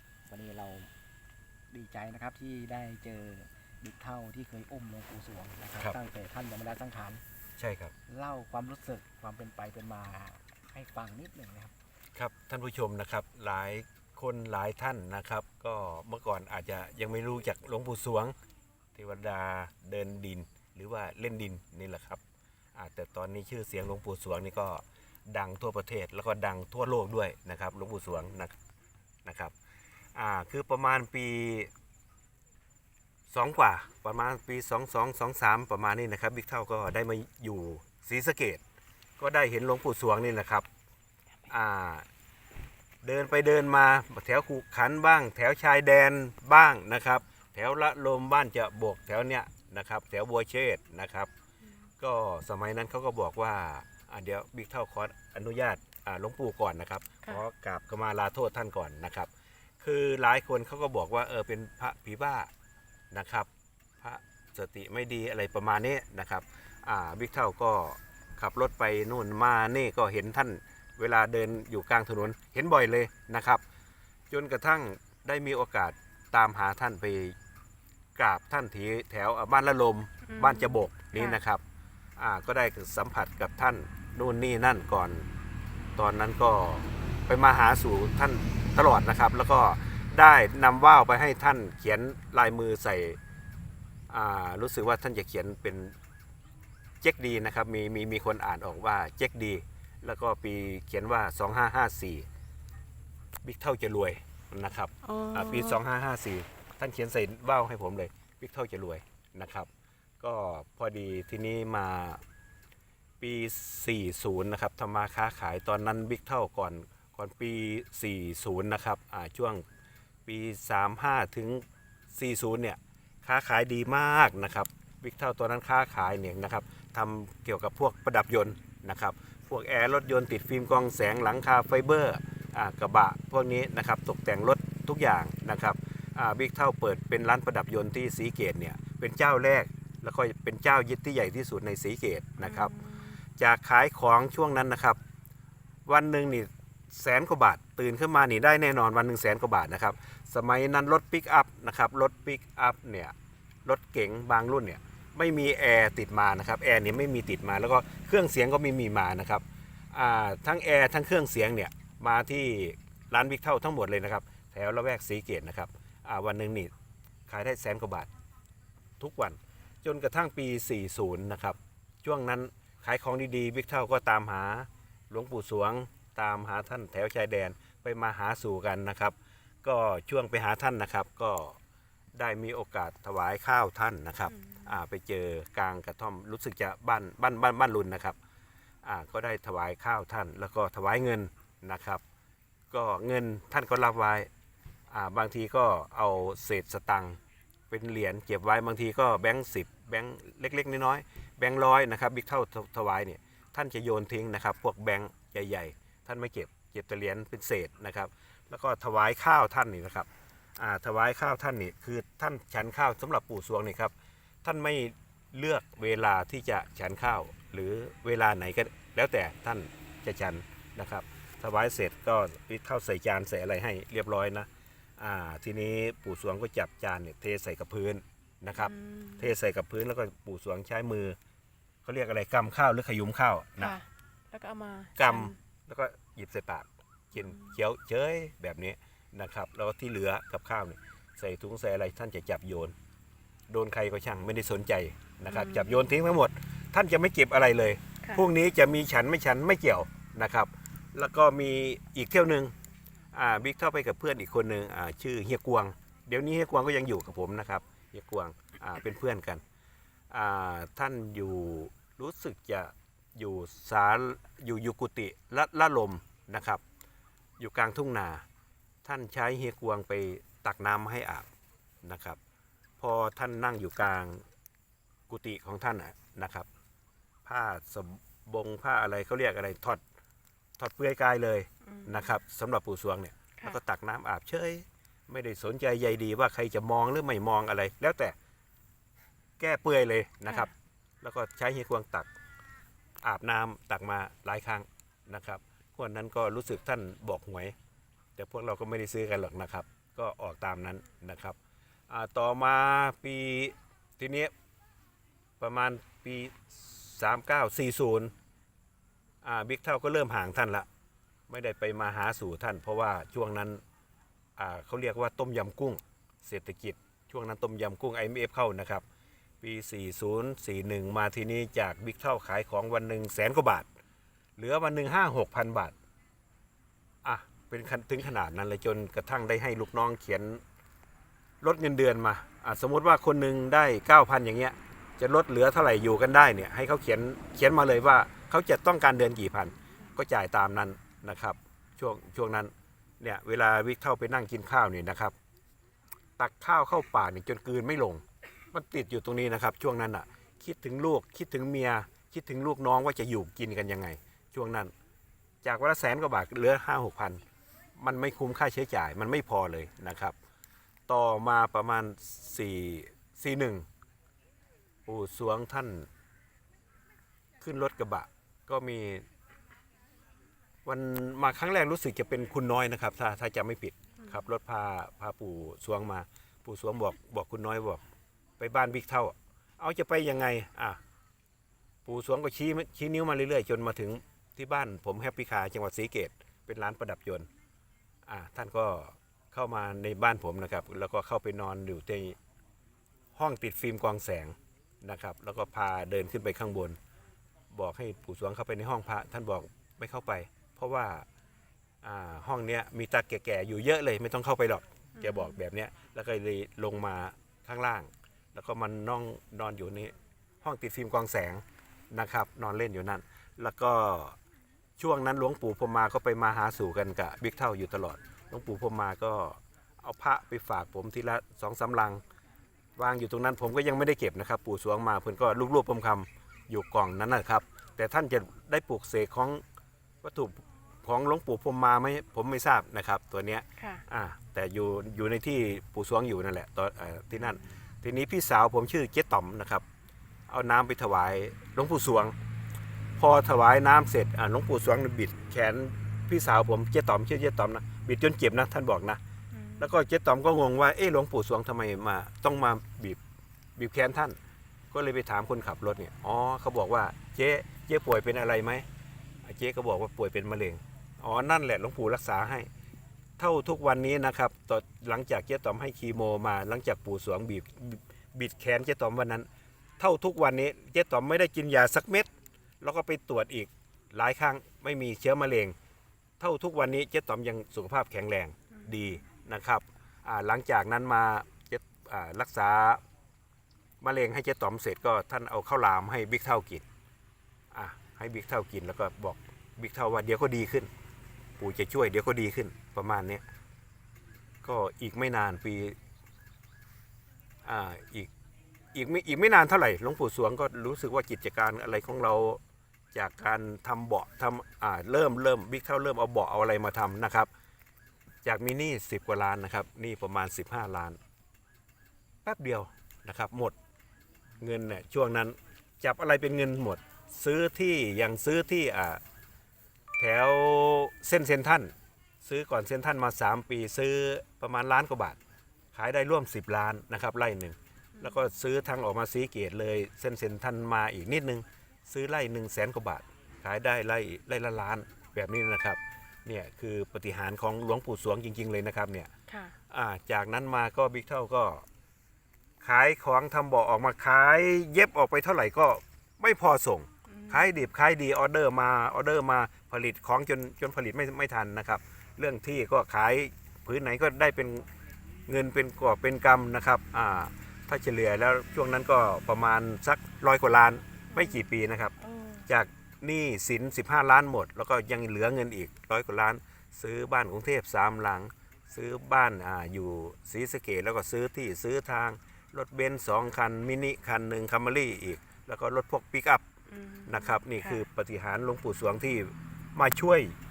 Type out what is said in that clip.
วันนี้เราดีใจนะครับที่ได้เจอบิ๊กเท่าที่เคยอุ้มหลวงปู่สวงนะครับครับ ตั้งแต่ท่านยังไม่ได้สังขารใช่ครับ เล่าความรู้สึกความเป็นไปเป็นมาให้ฟังนิดหนึ่งนะครับ ครับ ท่านผู้ชมนะครับหลายคนหลายท่านนะครับ ก็เมื่อก่อนอาจจะยังไม่รู้จักหลวงปู่สวง เทวดาเดินดิน หรือว่าเล่นดินนี่แหละครับอ่าแต่ตอนนี้ชื่อเสียงหลวงปู่สวงนี่ก็ ดังทั่วประเทศแล้วก็ดังทั่วโลกด้วยนะครับหลวงปู่สวงนะนะครับอ่าคือประมาณปีสองกว่าประมาณปี 2 2 2 3 ประมาณนี้นะครับบิ๊กเท่าก็ได้มาอยู่ศรีสะเกดก็ได้เห็นหลวงปู่สวงนี่นะครับอ่าเดินไปเดินมาแถวขุขันบ้าง แถวชายแดนบ้างนะครับ แถวละลมบ้านจะบกแถวเนี้ยนะครับ แถวบัวเชษนะครับ ก็สมัยนั้นเขาก็บอกว่า อ่าเดี๋ยวบิ๊กเท่าขออนุญาตอ่าหลวงปู่ก่อนนะครับค่ะ ขอกราบขมาลาโทษท่านก่อนนะครับ คือหลายคนเขาก็บอกว่าเออเป็นพระผีบ้านะครับ พระสติไม่ดีอะไรประมาณนี้นะครับอ่าบิ๊กเท่าก็ขับรถไปนู่นมานี่ก็เห็นท่านเวลาเดินอยู่กลางถนนเห็นบ่อยเลยนะครับ จนกระทั่งได้มีโอกาสตามหาท่านไปกราบท่านทีแถวอ่าบ้านละลม อืม บ้านจะบกนี้ค่ะนะครับ อ่าก็ได้สัมผัสกับท่าน นู่นนี่นั่นก่อน ตอนนั้นก็ไปมาหาสู่ท่านตลอดนะครับ แล้วก็ได้นำว่าวไปให้ท่านเขียนลายมือใส่อ่ารู้สึกว่าท่านจะเขียนเป็นเจ๊กดีนะครับมีมีมีคนอ่านออกว่าเจ๊กดี แล้วก็ปีเขียนว่า 2554บิ๊กเท่าจะรวยนะครับอ๋อออ่าปี 2554 ท่านเขียนใส่ว่าวให้ผมเลยบิ๊กเท่าจะรวยนะครับ ก็พอดีทีนี้มา ปี 40 นะครับทำมาค้าขายตอนนั้นบิ๊กเท่าก่อนก่อนปี 40 นะครับอ่าช่วงปี 35 ถึง 40 เนี่ยค้าขายดีมากนะครับบิ๊กเท่าตัวนั้นค้าขายเนี่ยนะครับทำเกี่ยวกับพวกประดับยนต์นะครับพวกแอร์รถยนต์ติดฟิล์มกองแสงหลังคาไฟเบอร์อ่ากระบะพวกนี้นะครับตกแต่งรถทุกอย่างนะครับบิ๊กเท่าเปิดเป็นร้านประดับยนต์ที่สีเกตเนี่ยเป็นเจ้าแรกแล้วก็เป็นเจ้ายึดที่ใหญ่ที่สุดในสีเกตนะครับ จากขายของช่วงนั้นนะครับ วันหนึ่งนี่แสนกว่าบาท ตื่นขึ้นมานี่ได้แน่นอนวันหนึ่งแสนกว่าบาทนะครับ สมัยนั้นรถปิกอัพนะครับรถปิกอัพเนี่ยรถเก๋งบางรุ่นเนี่ยไม่มีแอร์ติดมานะครับแอร์เนี่ยไม่มีติดมาแล้วก็เครื่องเสียงก็ไม่มีมานะครับทั้งแอร์ทั้งเครื่องเสียงเนี่ยมาที่ร้านบิ๊กเท่าทั้งหมดเลยนะครับ แถวละแวกสีเกตนะครับวันหนึ่งนี่ขายได้แสนกว่าบาททุกวัน จนกระทั่งปี 40 นะครับ ช่วงนั้น ขายของดีๆบิ๊กเท่าก็ตามหาหลวงปู่สวง ตามหาท่านแถวชายแดนไปมาหาสู่กันนะครับ ก็ช่วงไปหาท่านนะครับ ก็ได้มีโอกาสถวายข้าวท่านนะครับอ่าไปเจอกลางกระท่อมรู้สึกจะบ้านบ้านบ้านบ้านรุนนะครับอ่าก็ได้ถวายข้าวท่าน แล้วก็ถวายเงินนะครับ ก็เงินท่านก็รับไว้อ่าบางทีก็เอาเศษสตังค์ เป็นเหรียญเก็บไว้บางทีก็แบงค์สิบแบงค์เล็ก ๆ น้อยๆแบงค์ร้อยนะครับบิ๊กเท่าถวายเนี่ยท่านจะโยนทิ้งนะครับ พวกแบงค์ใหญ่ๆ ท่านไม่เก็บเก็บแต่เหรียญเป็นเศษนะครับ แล้วก็ถวายข้าวท่านนี่นะครับถวายข้าวท่านนี่คือท่านฉันข้าวสำหรับปู่สวงนี่ครับท่านไม่เลือกเวลาที่จะฉันข้าว หรือเวลาไหนก็แล้วแต่ท่านจะฉันนะครับถวายเสร็จก็ปิดข้าวใส่จานใส่อะไรให้เรียบร้อยนะ อ่าทีนี้ปู่สวงก็จับจานเนี่ยเทใส่กับพื้นนะครับ อืมเทใส่กับพื้นแล้วก็ปู่สวงใช้มือเขาเรียกอะไรกำข้าวหรือขยุมข้าวนะ ค่ะแล้วก็เอามากำ แล้วก็หยิบใส่ปากกินเคี้ยวเฉยแบบนี้นะครับ แล้วก็ที่เหลือกับข้าวเนี่ยใส่ถุงใส่อะไรท่านจะจับโยน โดนใครก็ช่างไม่ได้สนใจนะครับ จับโยนทิ้งทั้งหมด ท่านจะไม่เก็บอะไรเลย ค่ะพรุ่งนี้จะมีฉันไม่ฉันไม่เกี่ยวนะครับ แล้วก็มีอีกเที่ยวหนึ่งอ่า บิ๊กเข้าไปกับเพื่อนอีกคนหนึ่งชื่อเฮียกวง เดี๋ยวนี้เฮียกวงก็ยังอยู่กับผมนะครับเฮียกวงเป็นเพื่อนกันท่านอยู่รู้สึกจะอยู่สารอยู่ยูกุฏิละละลมนะครับ อยู่กลางทุ่งนาท่านใช้เฮียกวงไปตักน้ำมาให้อาบนะครับ พอท่านนั่งอยู่กลางกุฏิของท่านนะนะครับ ผ้าสบงผ้าอะไรเขาเรียกอะไรถอด ถอดเปลือยกายเลยอืมนะครับสำหรับปู่สวงเนี่ยค่ะแล้วก็ตักน้ำอาบเฉยไม่ได้สนใจใยดีว่าใครจะมองหรือไม่มองอะไร แล้วแต่แก้เปลือยเลยนะครับ แล้วก็ใช้เฮียกวงตักอาบน้ำตักมาหลายครั้งนะครับงวดนั้นก็รู้สึกท่านบอกหวย แต่พวกเราก็ไม่ได้ซื้อกันหรอกนะครับ ก็ออกตามนั้นนะครับอ่าต่อมาปีทีนี้ประมาณปี 3940อ่า บิ๊กเท่าก็เริ่มห่างท่านละ ไม่ได้ไปมาหาสู่ท่าน เพราะว่าช่วงนั้นเขาเรียกว่าต้มยำกุ้งเศรษฐกิจ ช่วงนั้นต้มยำกุ้ง IMF เข้านะครับ ปี 40 41 มาทีนี้จากบิ๊กเท่าขายของวันหนึ่งแสนกว่าบาท เหลือวันหนึ่งห้าหกพันบาทอะเป็นขั้นถึงขนาดนั้นเลยจนกระทั่งได้ให้ลูกน้องเขียนลดเงินเดือนมาอะสมมติว่าคนหนึ่งได้ 9,000 อย่างเงี้ย จะลดเหลือเท่าไหร่อยู่กันได้เนี่ยให้เขาเขียนเขียนมาเลยว่า เขาจะต้องการเดือนกี่พันก็จ่ายตามนั้นนะครับ ช่วงช่วงนั้นเนี่ยเวลาวิกเข้าไปนั่งกินข้าวเนี่ยนะครับ ตักข้าวเข้าปากเนี่ยจนกืนไม่ลง มันติดอยู่ตรงนี้นะครับ ช่วงนั้นอะ คิดถึงลูกคิดถึงเมีย คิดถึงลูกน้องว่าจะอยู่กินกันยังไง ช่วงนั้น จากวันละแสนกว่าบาทเหลือห้าหกพันมันไม่คุ้มค่าใช้จ่ายมันไม่พอเลยนะครับ ต่อมาประมาณสี่สี่หนึ่งปู่สวงท่าน ขึ้นรถกระบะ ก็มี วันมาครั้งแรกรู้สึกจะเป็นคุณน้อยนะครับ ถ้าถ้าจำไม่ผิดครับรถพาพาปู่สวงมา ปู่สวงบอกบอกคุณน้อยบอก ไปบ้านบิ๊กเท่า เอาจะไปยังไง อะ ปู่สวงก็ชี้ชี้นิ้วมาเรื่อยๆ จนมาถึงที่บ้านผมแฮปปี้คาจังหวัดศรีเกตเป็นร้านประดับยนต์อะท่านก็เข้ามาในบ้านผมนะครับ แล้วก็เข้าไปนอนอยู่ในห้องติดฟิล์มกองแสงนะครับ แล้วก็พาเดินขึ้นไปข้างบน บอกให้ปู่สวงเข้าไปในห้องพระ ท่านบอกไม่เข้าไป เพราะว่าห้องเนี้ยมีตาแก่ๆอยู่เยอะเลยไม่ต้องเข้าไปหรอกแกบอกแบบเนี้ยแล้วก็เลยลงมาข้างล่าง แล้วก็มันนอนนอนอยู่ในห้องติดฟิล์มกองแสงนะครับ นอนเล่นอยู่นั่น แล้วก็ช่วงนั้นหลวงปู่พรมมาก็ไปมาหาสู่กันกับบิ๊กเท่าอยู่ตลอดหลวงปู่พรมมาก็เอาพระไปฝากผมทีละสองสาลังวางอยู่ตรงนั้นผมก็ยังไม่ได้เก็บนะครับ ปู่สวงมาเพื่อนก็รูปๆคำๆ อยู่กล่องนั้นนะครับ แต่ท่านจะได้ปลูกเสกของวัตถุของหลวงปู่พรหมมาไหมผมไม่ทราบนะครับ ตัวเนี้ยค่ะ อ่าแต่อยู่อยู่ในที่ปู่สวงอยู่นั่นแหละตอนเอ่อที่นั่น ทีนี้พี่สาวผมชื่อเจ๊ต่อมนะครับ เอาน้ำไปถวายหลวงปู่สวง พอถวายน้ำเสร็จอ่าหลวงปู่สวงบิดแขนพี่สาวผมเจ๊ต่อมชื่อเจ๊ต่อมนะบิดจนเจ็บนะท่านบอกนะ แล้วก็เจ๊ต่อมก็งงว่า เอ๊ะหลวงปู่สวงทำไมมา ต้องมาบีบบีบแขนท่าน ก็เลยไปถามคนขับรถเนี่ยอ๋อเขาบอกว่าเจ๊เจ๊ป่วยเป็นอะไรไหมเจ๊ก็บอกว่าป่วยเป็นมะเร็งอ๋อนั่นแหละหลวงปู่รักษาให้ เท่าทุกวันนี้นะครับต่อหลังจากเจ๊ตอมให้คีโมมา หลังจากปู่สวงบีบบิดแขนเจ๊ตอมวันนั้น เท่าทุกวันนี้เจ๊ตอมไม่ได้กินยาสักเม็ดแล้วก็ไปตรวจอีกหลายครั้งไม่มีเชื้อมะเร็ง เท่าทุกวันนี้เจ๊ตอมยังสุขภาพแข็งแรงดีนะครับหลังจากนั้นมาเจ๊อ่ารักษา มะเร็งให้เจ๊ตอมเสร็จก็ท่านเอาข้าวหลามให้บิ๊กเท่ากินอะให้บิ๊กเท่ากินแล้วก็บอกบิ๊กเท่าว่าเดี๋ยวก็ดีขึ้น ปู่จะช่วยเดี๋ยวก็ดีขึ้นประมาณนี้ก็อีกไม่นานปีอ่าอีกอีกไม่อีกไม่นานเท่าไหร่หลวงปู่สวงก็รู้สึกว่ากิจการอะไรของเราจากการทำเบาะทำอ่าเริ่มเริ่มบิ๊กเท่าเริ่มเอาเบาะเอาอะไรมาทำนะครับ จากมีหนี้สิบกว่าล้านนะครับนี่ประมาณ 15 ล้านแป๊บเดียวนะครับหมด เงินเนี่ยช่วงนั้นจับอะไรเป็นเงินหมด ซื้อที่ยังซื้อที่อ่าแถวเส้นเซนทรันซื้อก่อนเซนทรันมา 3 ปี ซื้อประมาณล้านกว่าบาท ขายได้ร่วม 10 ล้านนะครับไร่หนึ่งแล้วก็ซื้อทางออกมาสีเกตเลยเส้นเซนทรันมาอีกนิดนึง ซื้อไร่หนึ่งแสนกว่าบาท ขายได้ไร่ไร่ละล้านแบบนี้นะครับเนี่ยคือปฏิหารย์ของหลวงปู่สวงจริง ๆ เลยนะครับเนี่ยค่ะอ่าจากนั้นมาก็บิ๊กเท่าก็ ขายของทำเบาะออกมาขายเย็บออกไปเท่าไหร่ก็ไม่พอส่งขายดิบขายดีออเดอร์มาออเดอร์มาผลิตของจนจนผลิตไม่ไม่ทันนะครับ เรื่องที่ก็ขายพื้นไหนก็ได้เป็นเงินเป็นกอบเป็นกำนะครับอ่าถ้าเฉลี่ยแล้วช่วงนั้นก็ประมาณสักร้อยกว่าล้านไม่กี่ปีนะครับเออจากหนี้สิน 15 ล้านหมด แล้วก็ยังเหลือเงินอีกร้อยกว่าล้าน ซื้อบ้านกรุงเทพสามหลัง ซื้อบ้านอาอยู่ศรีสะเกดแล้วก็ซื้อที่ซื้อทาง รถเบนซ์สองคัน มินิคันหนึ่งคัมเมรี่อีก แล้วก็รถพวกปิกอัพอืมนะครับ นี่ค่ะคือปฏิหารย์หลวงปู่สวงที่มาช่วย